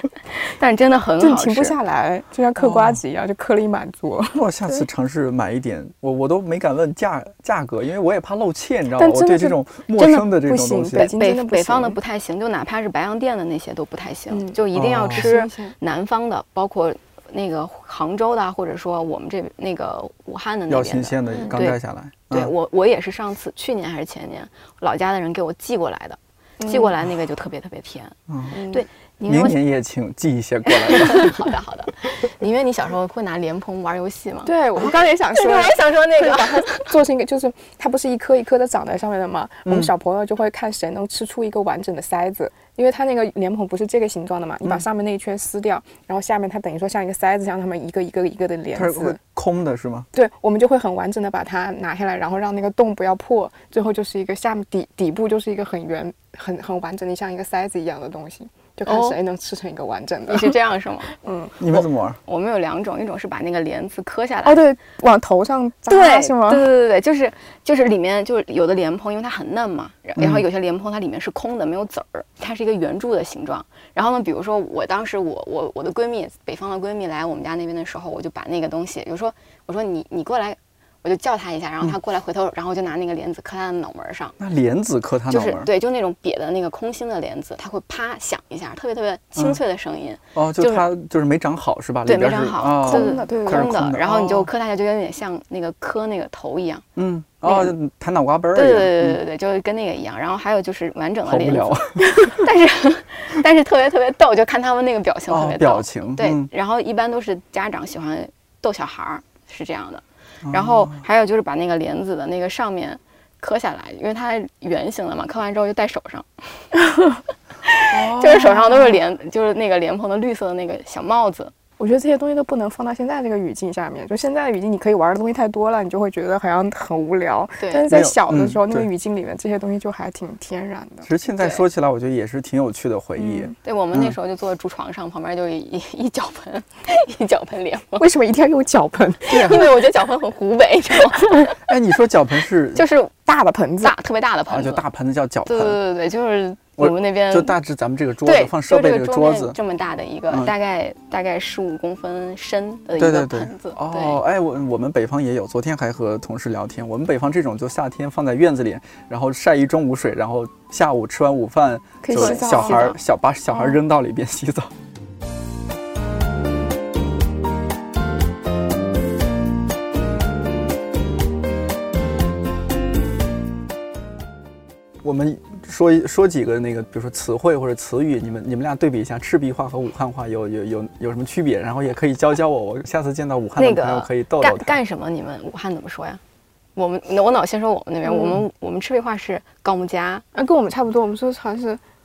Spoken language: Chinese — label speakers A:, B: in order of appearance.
A: 但 是真的很
B: 就你
A: 好吃，哦
B: 停不下来，就像嗑瓜子一样，就嗑了一满桌。
C: 那我下次尝试买一点，我我都没敢问价价格，因为我也怕露怯，你知道吗？
B: 但
C: 我
B: 真的
C: 对
B: 是
C: 这种陌
B: 真的
C: 生的这
B: 不
C: 种
B: 行
C: 东西，
B: 北京
A: 北
B: 真的不
A: 北方的
B: 行
A: 不太行，就哪怕是白洋淀的那些都不太行，
B: 嗯
A: 就一定要
C: 哦
A: 吃
B: 新鲜
A: 南方的，包括那个杭州的啊，或者说我们这那个武汉的那
C: 要
A: 边
C: 新
A: 的。
C: 鲜的，刚
A: 对
C: 摘下来。
A: 对
C: 嗯
A: 我，我也是上次去年还是前年，老家的人给我寄过来的，寄过来那个就特别特别甜。
B: 嗯
A: 对，你
C: 明
A: 我
C: 年也请寄一些过来。
A: 好的好的，你因为你小时候会拿莲蓬玩游戏吗？，
B: 对，我们刚才也想 说，
A: 我也想说那个。
B: 做成一个， 就是它不是一颗一颗的长在上面的嘛，我
C: 嗯
B: 们小朋友就会看谁能吃出一个完整的塞子，因为它那个莲蓬不是这个形状的嘛，你把上面那一圈撕掉，然后下面它等于说像一个塞子，像他们一个一个一个的莲
C: 它是会
B: 子，
C: 空的是吗？
B: 对，我们就会很完整的把它拿下来，然后让那个洞不要破，最后就是一个下面底底部就是一个很圆、很很完整的像一个塞子一样的东西，就看
A: 哦
B: 谁能吃成一个完整的。
A: 你是这样是吗？
C: 你们怎么玩？
A: 我们有两种，一种是把那个莲子磕下来，
B: 哦，对，往头上扎
A: 对，
B: 是吗？
A: 对对对对，就是就是里面就是有的莲蓬，因为它很嫩嘛，然然后
C: 嗯
A: 有些莲蓬它里面是空的，没有籽儿，它是一个圆柱的形状。然后呢，比如说我当时我我我的闺蜜，北方的闺蜜来我们家那边的时候，我就把那个东西，有时候我说你你过来，我就叫她一下，然后她过来回头，然后我就拿那个莲子磕她的脑门儿上。
C: 那莲子磕它
A: 就
C: 脑
A: 是
C: 门儿，
A: 对，就那种瘪的那个空心的莲子，它会啪响一下，特别特别清脆的声音，
C: 哦，就
A: 就是
C: 它就是没长好是吧？嗯
A: 对，
C: 里
A: 没
C: 边是
A: 长好，
C: 哦
A: 对
B: 空的对对
C: 它是
A: 空
C: 空的
A: 的，然后你就
C: 哦
A: 磕它一下，就有点像那个磕那个头一样。
C: 嗯，哦，弹脑瓜杯儿一
A: 对
C: 样。
A: 对对对
C: 嗯
A: 对对，就是跟那个一样。然后还有就是完整的
C: 好无
A: 脸，
C: 聊啊！
A: 但是 但是特别特别逗，就看他们那个表情特
C: 哦
A: 别，逗。
C: 表情
A: 对
C: 嗯，
A: 然后一般都是家长喜欢逗小孩儿，是这样的。
C: 哦
A: 然后还有就是把那个莲子的那个上面磕下来，因为它圆形的嘛，磕完之后就戴手上，
C: 哦
A: 就是手上都是莲，就是那个莲蓬的绿色的那个小帽子。
B: 我觉得这些东西都不能放到现在这个语境下面。就现在的语境，你可以玩的东西太多了，你就会觉得好像很无聊。
A: 对
B: 但是
C: 没
B: 在
C: 有
B: 小的时候，
C: 嗯
B: 那个
C: 对
B: 语境里面，这些东西就还挺天然的
C: 其。实现在
A: 对
C: 说起来，我觉得也是挺有趣的回忆。
A: 对我们那
C: 嗯
A: 时候就坐在竹床上，旁边就一一一脚盆 一脚盆莲蓬，
B: 为什么一定要用脚盆？
C: 啊
A: 因为我觉得脚盆很湖北，你 知道吗？
C: 哎，你说脚盆是
A: 就是
B: 大的盆子
A: 大，特别大的
C: 啊，
A: 盆子，
C: 就大盆子叫脚
A: 对对
C: 盆，
A: 对对，就是
C: 我
A: 我们那边
C: 就大致咱们这个桌
A: 对
C: 子放设备
A: 就
C: 这
A: 这
C: 个
A: 个
C: 桌
A: 面
C: 子。
A: 这么大的一个，
C: 嗯
A: 大概大概十五公分深的一
C: 对
A: 个
C: 对对
A: 盆子，
C: 哦，哎，我我们北方也有，昨天还和同事聊天，我们北方这种就夏天放在院子里，然后晒一中午水，然后下午吃完午饭，
B: 可以
C: 就
B: 洗澡
C: 小孩儿
A: 洗澡
C: 小把小孩儿扔到里边洗澡。我们说一说几个那个，比如说词汇或者词语，你们你们俩对比一下，赤壁话和武汉话有有有有什么区别？然后也可以教教我，我下次见到武汉
A: 那
C: 的朋友
A: 个
C: 可以逗
A: 干
C: 逗他。
A: 干什么？你们武汉怎么说呀？我们那我脑先说我们那边，我
C: 嗯
A: 们我们赤壁话是高木家、
B: 啊，跟我们差不多，我们说好像是